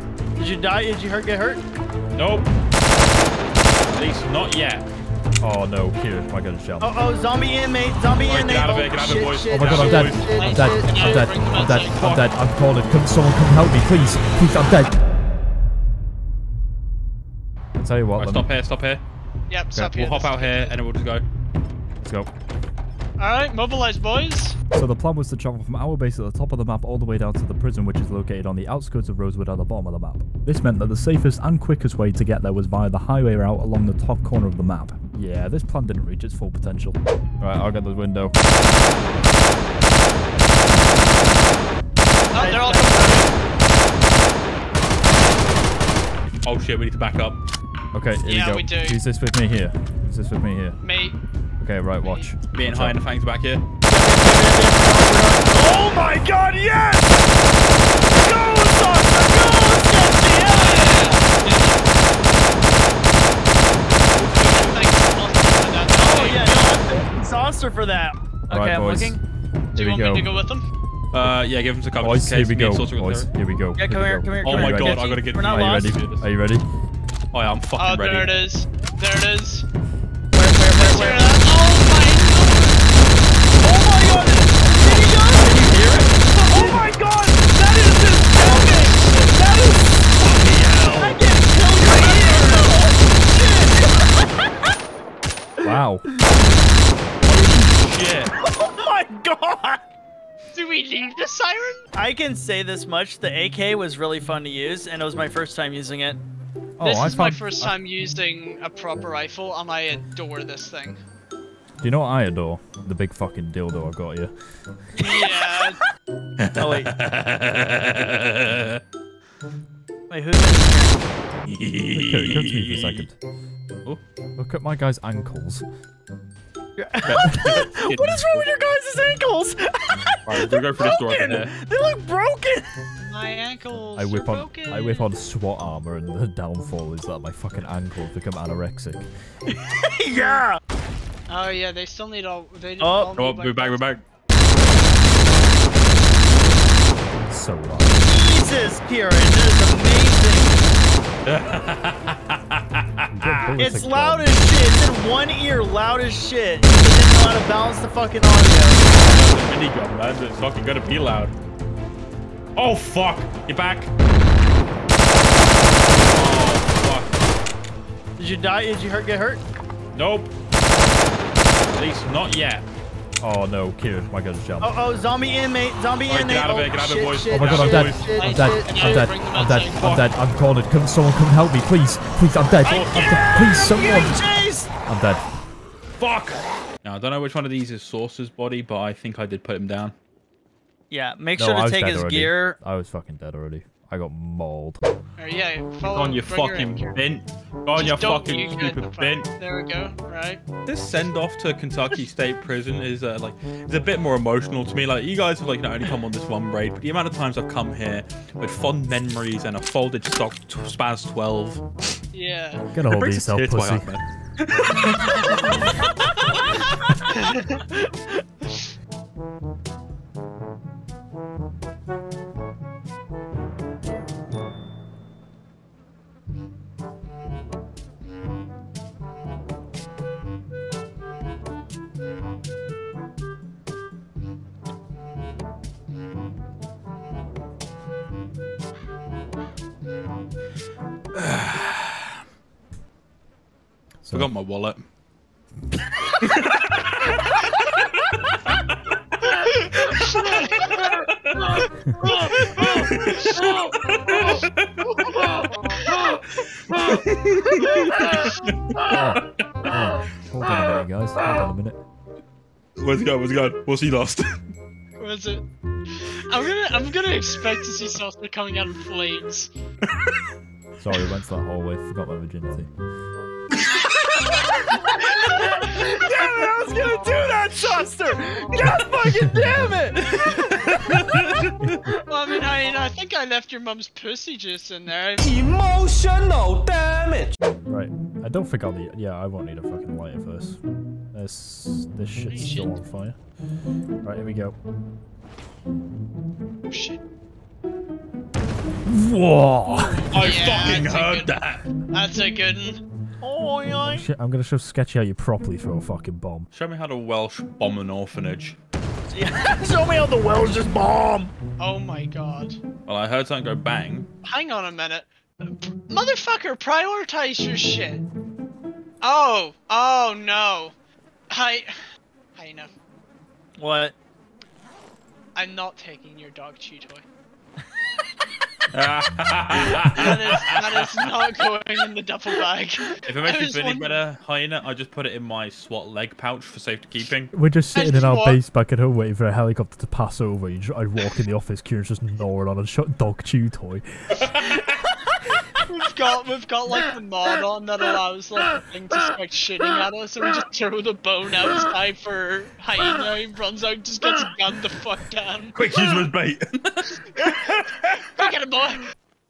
die? Did you hurt? Get hurt? Nope. At least not yet. Oh no, Kieron, my god, it's shell. Oh, oh, zombie inmate, zombie Right, inmate. get out of oh, get out of shit, boys. shit, Oh my god, I'm dead. I'm dead. I'm dead. I'm dead. I'm dead. I'm calling. Come, someone come help me, please. Please, I'm dead. I'll tell you what, Right, stop here, stop here. Yep, stop here. We'll hop out here and then we'll just go. Let's go. Alright, mobilize, boys. So the plan was to travel from our base at the top of the map all the way down to the prison which is located on the outskirts of Rosewood at the bottom of the map. This meant that the safest and quickest way to get there was via the highway route along the top corner of the map. Yeah, this plan didn't reach its full potential. Alright, I'll get the window. Oh, they're all coming. Oh shit, we need to back up. Okay, here Yeah, we go. we do. Use this with me here. Use this with me here. Mate, Okay, right, watch. Me and Watch High out. and the Fangs back here. Oh my god, yes! Go, Saucer, go, Sketchy, hell thanks for that. Oh yeah, no, I'm for that. Okay, Alright, I'm boys. looking. Do you want go. me to go with them? Uh, yeah, give him some cover. Boys, here we go. Boys, here we go. Yeah, come here, come here, Oh my god, I gotta get We're not Are you ready? Are you ready? Oh yeah, I'm fucking Oh, ready. there it is. There it is. Hear? Oh my god! Did he go? Can you hear it? Oh my god! That is just joking! That is fucking hell! I get killed right here! Wow. Shit. Oh my god! Do we need the siren? I can say this much: the AK was really fun to use, and it was my first time using it. Oh, this I is my found- first time using a proper rifle, and I adore this thing. Do you know what I adore? The big fucking dildo I got you. Yeah. Oh wait, wait, who's in Look, come to me for a second. Oh. Look at my guy's ankles. Here? what is wrong with your guys' ankles? Alright, we'll go for this door over broken. there. They look broken. my ankles I whip are on broken. I whip on SWAT armor and the downfall is that my fucking ankles become anorexic. yeah. Oh yeah, they still need all. They Oh. all Oh, need we're back, we're back. So loud. Jesus, Kieron, this is amazing. You got bullets It's loud as shit. It's in one ear, loud as shit. They didn't know how to balance the fucking audio. That's a minigun, man. It's fucking gonna be loud. Oh fuck! You're back. Oh fuck. Did you die? Did you hurt? Get hurt? Nope. At least not yet. Oh no, Kieron, my god, it's jump. Oh, oh, zombie inmate, zombie Alright, inmate. get out of oh, get out of shit, here, boys. shit, Oh my god, I'm dead. shit, I'm dead. shit. I'm dead. Bring them I'm dead. I'm dead. I'm calling. Come, someone come help me, please. Please, I'm dead. I'm dead. Please, someone. I'm dead. Fuck! Now, I don't know which one of these is Saucer's body, but I think I did put him down. Yeah, make No, sure I to take his already. gear. I was fucking dead already. I got mauled. Alright, yeah, follow. On, your fucking gear. bint. Go on, you Just don't fucking use stupid phone. bint. There we go. Right. This send off to Kentucky State Prison is uh, like it's a bit more emotional to me. Like you guys have like not only come on this one raid, but the amount of times I've come here with fond memories and a folded stock t- spans twelve. Yeah. Get a It hold of brings a yourself, tear to my pussy. So, Forgot my wallet. oh, oh, hold on a minute, guys. Hold on a minute. Where's he going? Where's he going? What's he lost? Where's it? I'm gonna. I'm gonna expect to see Saucer coming out in flames. Sorry, went to that hallway. Forgot my virginity. Damn it, I was gonna do that, Shuster! God fucking damn it! Well, I mean, I, I think I left your mum's pussy juice in there. Emotional damage. Right. I don't forget the. Yeah, I won't need a fucking lighter first. This this shit's still on fire. Right, here we go. Oh shit. Whoa! I Yeah, fucking heard good- that. That's a good one. Oh, yeah. Shit, I'm gonna show Sketchy how you properly throw a fucking bomb. Show me how to Welsh bomb an orphanage. Show me how the Welsh just bomb. Oh my god. Well, I heard something go bang. Hang on a minute. Motherfucker, prioritize your shit. Oh, oh no. Hi. Hi, no. What? I'm not taking your dog chew toy. if That is, that is not going in the duffel bag. If it makes I you was feel any wondering- better, hyena, I just put it in my SWAT leg pouch for safety keeping. We're just sitting in our walk- base back at home waiting for a helicopter to pass over. You just, I'd walk in the office, Kieron's just gnawing on a shot dog chew toy. We've got we've got like the mod on that allows like the thing to start shooting at us, so we just throw the bone outside for hyena. He runs out, just gets gunned the fuck down. Quick, use him as bait. Go get him, boy.